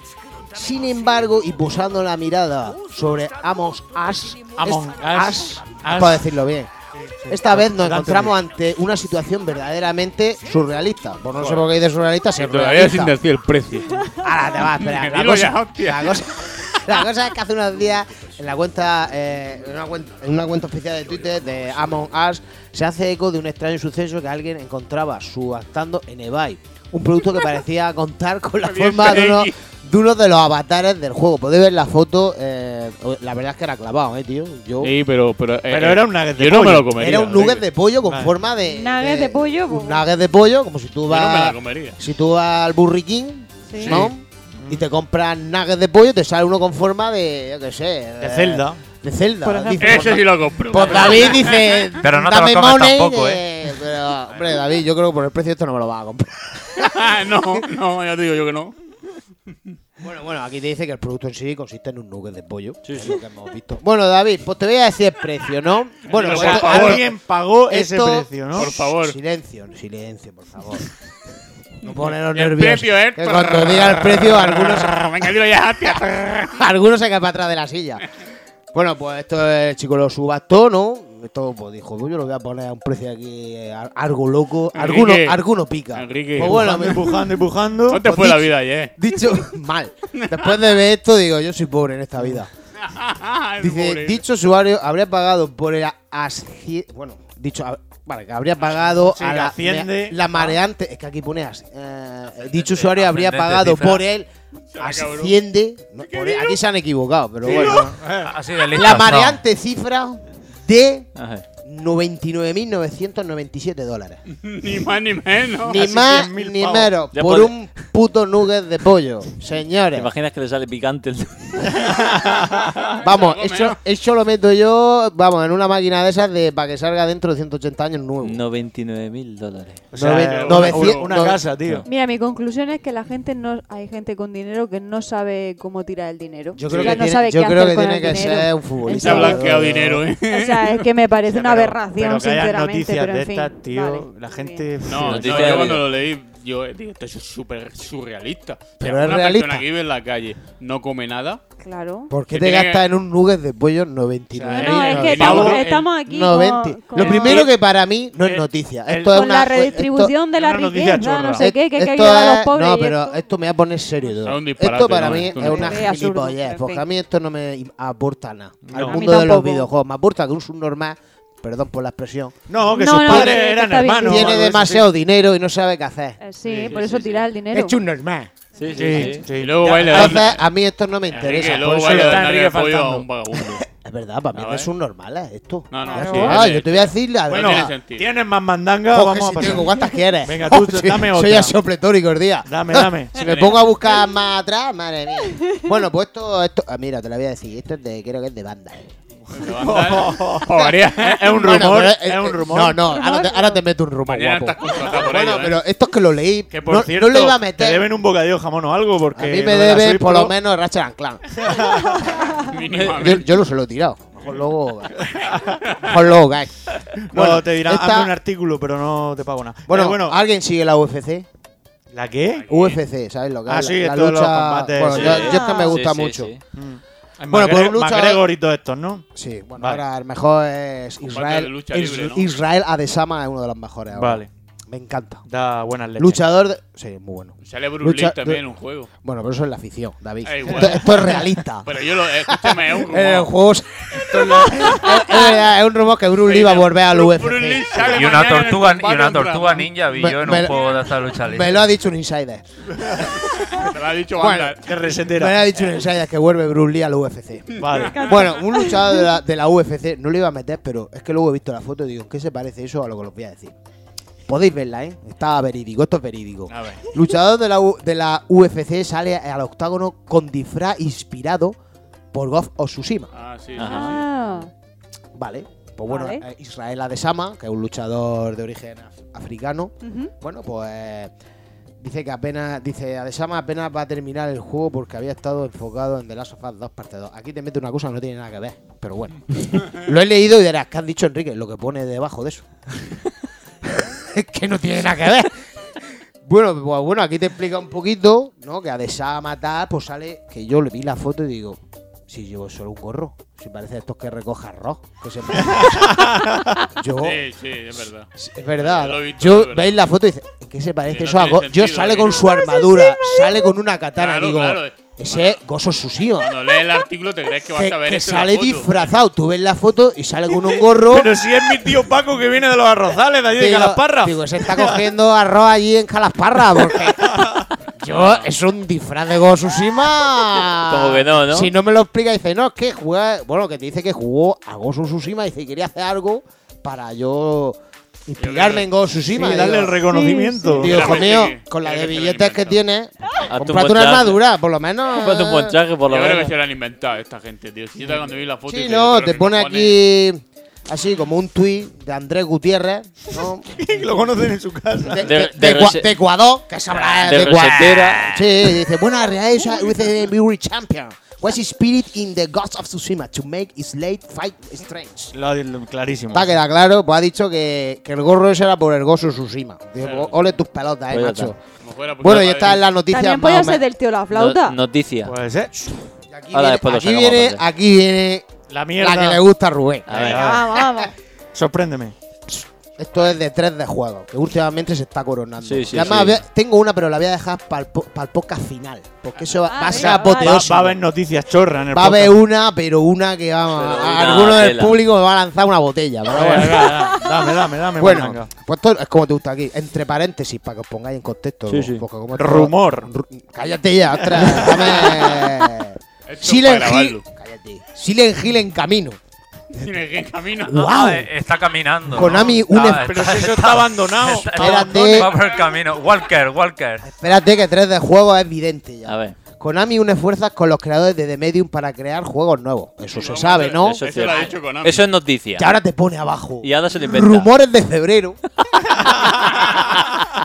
Sin embargo, y posando la mirada sobre Among Us, Among es- Us, Us. Us, para decirlo bien, esta vez nos Dante, encontramos ante una situación verdaderamente surrealista. Pues no sé por qué dices surrealista, si es Todavía realista. sin decir el precio. Ahora te vas, espera. La Dilo cosa, ya, hostia. la cosa- la cosa es que hace unos días en la cuenta, eh, en, una cuen- en una cuenta oficial de Twitter de Among Us se hace eco de un extraño suceso que alguien encontraba subastando en eBay. Un producto que parecía contar con la forma de uno, de uno de los avatares del juego. Podéis ver la foto. eh, la verdad es que era clavado, eh, tío. Yo, Sí, pero. Pero, eh, Pero eh, era un nugget de Yo no me pollo. lo comería. era un nugget Enrique. de pollo con Vale. forma de. Nuggets de pollo, pues, Un nugget de pollo, como si tú Yo vas. no me la comería. Si tú vas al burriquín, Sí. ¿no? Y te compras nuggets de pollo, te sale uno con forma de, yo qué sé. eh, De Zelda. De Zelda. Por ejemplo. Dice, Ese sí lo compro. pues David dice. Pero no te lo "Dame comes money", tampoco, eh, pero, hombre, David, yo creo que por el precio esto no me lo vas a comprar. no, no, ya te digo yo que no. Bueno, bueno, aquí te dice que el producto en sí consiste en un nugget de pollo. es sí. lo que hemos visto. Bueno, David, pues te voy a decir el precio, ¿no? Pero Bueno, pues por esto- favor. alguien- Alguien pagó ese esto- precio, ¿no? Por favor. Silencio, silencio, por favor. No poneros El nerviosos. precio, ¿eh? Que cuando diga el precio, algunos Venga, dilo ya, hostia. Algunos se caen para atrás de la silla. Bueno, pues esto el chico lo subastó, ¿no? Esto pues dijo, pues yo lo voy a poner a un precio aquí eh, a- algo loco. Alguno, Enrique. alguno pica. Enrique. Pues bueno, Empujando, me- empujando, empujando. ¿Cómo te Pues fue la dicho- vida ayer? dicho mal. Después de ver esto, digo, yo soy pobre en esta vida. Ay, Dice, pobre. dicho usuario habría pagado por el asci- Bueno, dicho. a- Vale, que habría pagado Sí, a que la, asciende la mareante. Es que aquí pone así. eh, dicho usuario habría ascendente, pagado cifra. por él. va, cabrón. Asciende. no, por él- aquí se han equivocado, pero bueno. Así de La listas son. mareante cifra de Ajá. 99.997 dólares. ni más ni menos. Ni Casi más 100.000 ni pavos. menos. Ya Por puede- un puto nugget de pollo. ¿Te Señores. imaginas que le sale picante el... Vamos, eso, eso lo meto yo, vamos, en una máquina de esas de para que salga dentro de 180 años nuevo. 99.000 dólares. O sea, Noven- una- novecien- una no- casa, tío. Mira, mi conclusión es que la gente no hay gente con dinero que no sabe cómo tirar el dinero. Yo creo Ya que no tiene- sabe yo qué creo hacer que con tiene el que dinero. ser un futbolista. En Se ha serio. blanqueado dinero, ¿eh? O sea, es que me parece una aberración, Pero que haya sinceramente, noticias pero en de fin. estas, tío, vale. la gente. No, no, yo Noticias de- cuando lo leí, yo dije, esto es súper surrealista. O sea, Pero una es realista. persona que vive en la calle no come nada. Claro. ¿Por qué Que te tiene gastas que- en un nugget de pollo 99? No, no, es que estamos- estamos aquí 90. con- Lo Eh, con- primero que para mí no es noticia. Esto es con la una, redistribución esto- de la una noticia riqueza, no chorra. sé qué, que hay que Esto ayudar a los es- pobres. No, y pero esto- esto, me va a poner serio. todo. Es un disparate, Esto para ¿no? mí es Esto no. una Es absurdo, gilipollez, en porque fin. a mí esto no me aporta nada. No. Al A mí mundo de los tampoco. videojuegos me aporta que un subnormal, perdón por la expresión. No, que No, sus no, padres que- que eran está bien hermanos, dicho. Tiene algo de eso, demasiado sí. dinero y no sabe qué hacer. Eh, Sí, por eso tirar el dinero. Es un normal. Sí, sí, sí. Y luego baile de- Entonces, a mí esto no me Enrique, interesa. luego por eso baile lo- de darle el pollo a un vagabundo. Es verdad, Ah, para mí ¿Sabes? es un normal eh, esto. No, no, Ya sí, está, Ah, es- yo te voy a decir la Bueno, verdad. tiene sentido. ¿Tienes más mandanga? Coge Vamos a si pasar. tengo, ¿cuántas quieres? Venga, tú, Sí, dame otra. Soy asopletórico el día. Dame, dame. si me pongo a buscar más atrás, madre mía. Bueno, pues esto, esto ah, mira, te lo voy a decir. Esto es de, creo que es de banda. es un Bueno, rumor, pero eh, es, un rumor. No, no, ahora te, ahora te meto un rumor Mañana guapo. estás contratado por bueno, ello, ¿eh? pero esto es que lo leí. Que por no, cierto, no lo iba a meter. te deben un bocadillo de jamón o algo porque A mí me lo de la debe Switch por Pro- lo menos Ratchet and Clank. Ah. yo, yo no se lo he tirado. Mejor luego. mejor luego, gag. No, Bueno, te dirán, esta- hazme un artículo, pero no te pago nada. Bueno, Eh, bueno ¿alguien sigue la UFC? ¿la qué? UFC, ¿sabes lo que Ah, es? sí, la, la todos los lucha. combates, bueno, sí. yo, yo es que me Ah, gusta sí, sí, mucho. sí. Bueno, pues McGregor, lucha- McGregor y todos estos, ¿no? Sí, bueno, Vale. ahora el mejor es Combate Israel. de lucha libre, Is- ¿no? Israel Adesama es uno de los mejores. ahora. Vale. Me encanta. Da buenas leches. Luchador. de- Sí, es muy bueno. Sale Bruce Lee también en un juego. Bueno, pero eso es la afición, David. Da igual. Esto, esto es realista. Pues Pero yo lo. Escúchame, es un rumor. En el juego. se- es, es verdad, es un rumor que Bruce Lee va a volver al UFC. Y una tortuga, y una tortuga ninja vi Me- yo en me- un juego de esta lucha libre. Me lo ha dicho un insider. Te lo ha dicho Bueno, Vandal. Me lo ha dicho un insider que vuelve Bruce Lee al UFC. Vale. Bueno, un luchador de la, de la UFC, no lo iba a meter, pero es que luego he visto la foto y digo, ¿en qué se parece eso a lo que os voy a decir? Podéis verla, ¿eh? Está verídico, esto es verídico. A ver. Luchador de la, U- de la UFC sale al octágono con disfraz inspirado por Goff o Tsushima. Ah, sí, sí, sí. Ah, Vale. Pues bueno, Vale. eh, Israel Adesama, que es un luchador de origen af- africano, bueno, pues dice que apenas, dice Adesama apenas va a terminar el juego porque había estado enfocado en The Last of Us 2 parte 2. Aquí te mete una cosa que no tiene nada que ver, pero bueno. Lo he leído y dirás, ¿qué has dicho Enrique? Lo que pone debajo de eso. es que no tiene nada que ver. Bueno, pues bueno, aquí te explica un poquito, ¿no? Que Adesama tal, pues sale que yo le vi la foto y digo, si llevo solo un gorro, si parece de estos que recoge arroz, que se Yo Sí, sí, es verdad. es verdad. Lo he visto, yo es verdad. veis la foto y dice, ¿en qué se parece Que no eso a tiene Go-?" Yo sentido, sale ¿eh? con su armadura, sale con una katana, Claro, digo, claro. ese es Gozo Tsushima. Cuando lees el artículo te crees que vas Que, a ver que eso. en la sale foto. disfrazado, tú ves la foto y sale con un gorro. Pero si es mi tío Paco que viene de los arrozales, de allí de Digo- Calasparra. Digo, se está cogiendo arroz allí en Calasparra, porque yo es un disfraz de Gozo Tsushima. Como que no, ¿no? Si no me lo explica, dice, no, es que juega, bueno, que te dice que jugó a Gozo Tsushima, dice, quería hacer algo para yo inspirarme en Gozo Tsushima. Sí, darle Digo, el reconocimiento. Digo, hijo mío, con la de billetes que tienes, comprate una armadura, por lo menos. Cómprate un buen traje, por lo Yo creo que menos. se lo han inventado esta gente, tío. Si yo cuando vi la foto. Sí, dije, no, pero te que pone me aquí así como un tuit de Andrés Gutiérrez, ¿no? Lo conocen en su casa. De, de Ecua- de Ecuador, que sabrá de Ecua- recetera. Sí, dice, buena real UFC Bury Champion. What's his spirit in the Gods of Tsushima to make his late fight strange? Lo- lo- clarísimo. Para quedar claro, pues ha dicho que, que el gorro ese era por el gozo Tsushima. Digo, Claro. ole tus pelotas, eh, Pues ya macho. está. Bueno, y esta es la noticia más También o podía menos. ser del tío la flauta. No- noticia. Puede ser. Aquí Ahora viene- después lo aquí sacamos, viene, entonces. aquí viene La mierda. que le gusta a Rubén. A ver. Vamos, Ah, vamos. Sorpréndeme. Esto es de 3 de juego, que últimamente se está coronando. Sí, sí, Y además, sí. había- tengo una, pero la voy a dejar para el, podcast final. Porque eso va a ser Va, apoteósico. va a haber noticias chorras en el Va a haber podcast. una, pero una que vamos Pero a- una alguno del tela. público me va a lanzar una botella. pero bueno. Venga, venga, Dame, dame, dame. Bueno, mandanga. pues esto es como te gusta aquí. Entre paréntesis, para que os pongáis en contexto. Sí, sí. porque como esto- Rumor. Cállate ya, ostras. Dame. Esto es Silent para Hill. Cállate. Silent Hill en camino. Tiene que camino. ¡Guau! Ah, está caminando. Konami, un Está- es- Pero si eso está abandonado. está- Espérate. Va por el camino. Walker, Walker. Espérate que 3 de juego es evidente ya. A ver. Konami une fuerzas con los creadores de The Medium para crear juegos nuevos. Eso se sabe, ¿no? Eso, es lo ha cierto. dicho Konami. Eso es noticia. Que ahora te pone abajo. Y ahora se lo inventa. Rumores de febrero.